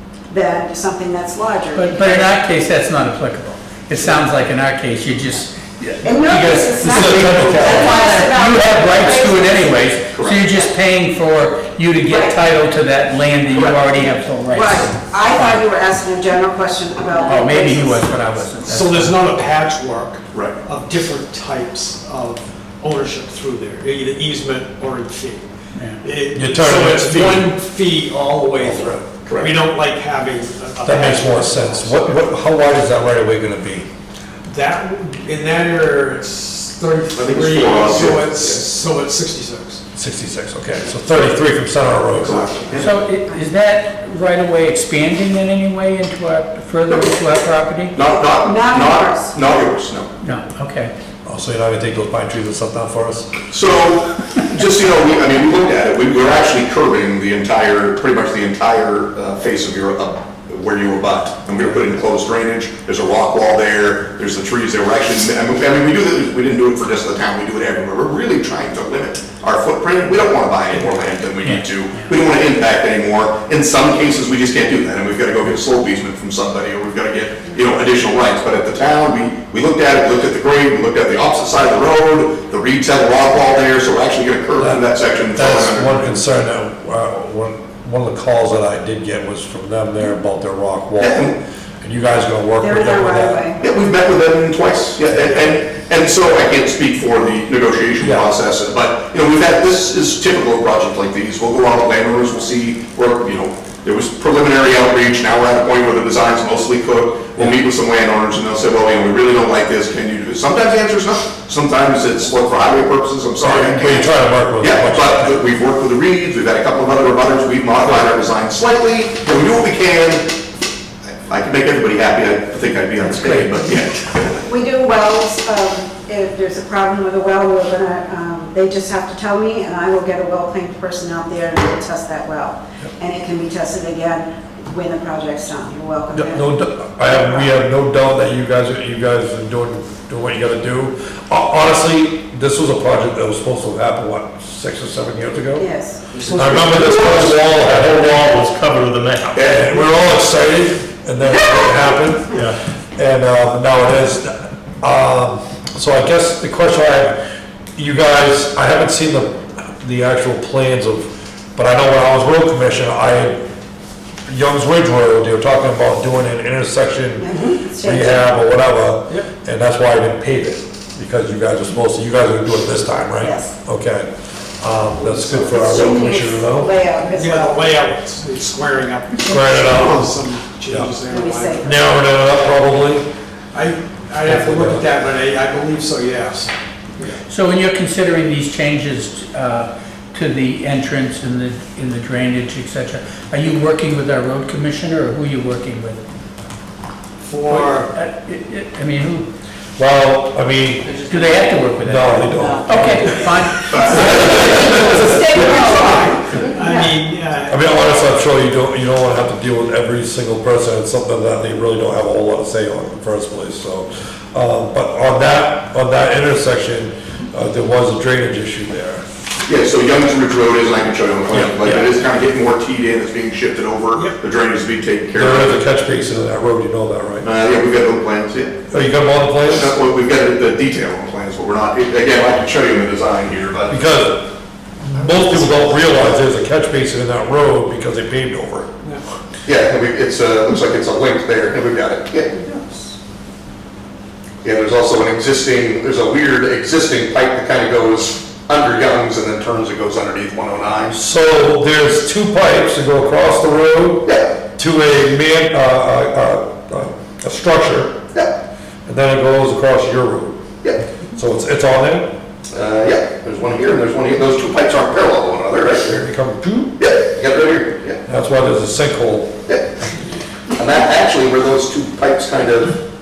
than something that's larger. But, but in our case, that's not applicable. It sounds like in our case, you just. In your case, it's not. You have rights to it anyways, so you're just paying for you to get Right. title to that land that you already have full rights. Right, to. I thought you were asking a general question about. Oh, maybe he was, but I wasn't. So there's not a patchwork Right. of different types of ownership through there, either easement or in fee. Yeah. It- You're talking about fee. So it's one fee all the way through. Correct. We don't like having. a- a That makes more patchwork. sense. What, what, how wide is that right of way gonna be? That, in that area, it's think it's thirty-three, four out so here. it's, so it's sixty-six. Sixty-six, okay, so thirty-three from Center Road. Exactly. So i- is that right of way expanding in any way into our, further into our property? Not, not, Not not, yours. not yours, no. No, okay. Oh, so you're not gonna take those pine trees and stuff down for us? So, just, so you know, we, I mean, we looked at it, we, we're actually curving the entire, pretty much the entire uh, face of your, uh, where you abut. And we were putting closed drainage, there's a rock wall there, there's the trees there, we're actually, I mean, I mean, we do, this- we didn't do it for just the town, we do it everywhere. We're really trying to limit our footprint, we don't wanna buy any more land than we need to. We don't wanna impact anymore. In some cases, we just can't do that, and we've gotta go get a slope easement from somebody, or we've gotta get, you know, additional rights. But at the town, we, we looked at it, we looked at the grade, we looked at the opposite side of the road, the reeds had a rock wall there, so we're actually gonna curve through that section. and throw it That's under. one concern that, uh, one, one of the calls that I did get was from them there about their rock wall. And you guys gonna work They're with in our them with right of way. that? Yeah, we've met with them twice, yeah, and, and, and so I can't speak for the negotiation Yeah. process, but, you know, we've had, this is typical of projects like these, we'll go out with landowners, we'll see, where, you know, there was preliminary outreach, now we're at a point where the design's mostly cooked, we'll meet with some landowners, and they'll say, well, you know, we really don't like this, can you do this? Sometimes the answer is no, sometimes it's, look, for highway purposes, I'm sorry, I But you're can't. trying to work with. Yeah, but we've worked with the Reeds, we've had a couple of other abutters, we've modified our design slightly, and we do what we can. If I could make everybody happy, I think I'd be on stage, but yeah. We do wells, um, if there's a problem with a well, we're gonna, um, they just have to tell me, and I will get a well-trained person out there and we'll test that well. And it can be tested again when the project's done, you're welcome. No, no dou- I have, we have no doubt that you guys, you guys are doing, doing what you gotta do. Ho- Honestly, this was a project that was supposed to happen, what, six or seven years ago? Yes. I remember this first wall, that whole wall was covered with a map. And we were all excited, and then it happened. Yeah. And uh, now it is. Um, So I guess the question I have, you guys, I haven't seen the, the actual plans of, but I know when I was road commissioner, I, Youngs Ridge Road, they were talking about doing an intersection Mhm. rehab or whatever. And that's why I didn't pave it, because you guys are supposed to, you guys are gonna do it this time, right? Yes. Okay. Um, That's good for our road commissioner to know. Layout as Yeah, the well. layout, it's it's squaring up. Squaring it up. Some changes there. Let me see. Narrowing it up probably. I, I have to look at that, but I, I believe so, yes. So when you're considering these changes uh, to the entrance and the, in the drainage, et cetera, are you working with our road commissioner or who are you working with? For Uh, it- it- I mean, who, Well, I mean, do they have to work with that? no, they don't. Okay, fine. Stay with us. I mean, I uh, mean, honestly, I'm sure you don't, you don't wanna have to deal with every single person, it's something that they really don't have a whole lot to say on in the first place, so. Um, but on that, on that intersection, uh, there was a drainage issue there. Yeah, so Young's Ridge Road is, and I can show you on the plan, Yeah, but it yeah. is kind of getting more teed in, it's being shifted over, Yep. the drainage is being taken care There of. is a catch basin in that road, you know that, right? Uh, yeah, we've got the plans, yeah. Oh, you got them on the plans? That's what- We've got the detail on the plans, but we're not, again, I can show you the design here, but Because most people don't realize there's a catch basin in that road because they paved over it. uh, yeah, and we- it's, uh, looks like it's a link there, and we've got it, yeah. Yeah, there's also an existing, there's a weird existing pipe that kind of goes under Young's and then turns and goes underneath 109. So there's two pipes that go across the road Yeah, to a man, uh, uh, uh, uh, a structure. yeah, And then it goes across your road. yeah. So it's, it's on there, Uh, yeah, there's one here and there's one here. Those two pipes aren't parallel to one another, right there. they come, phew. Yeah, yeah, right here, yeah, that's why there's a sinkhole. yeah. And that actually where those two pipes kind of,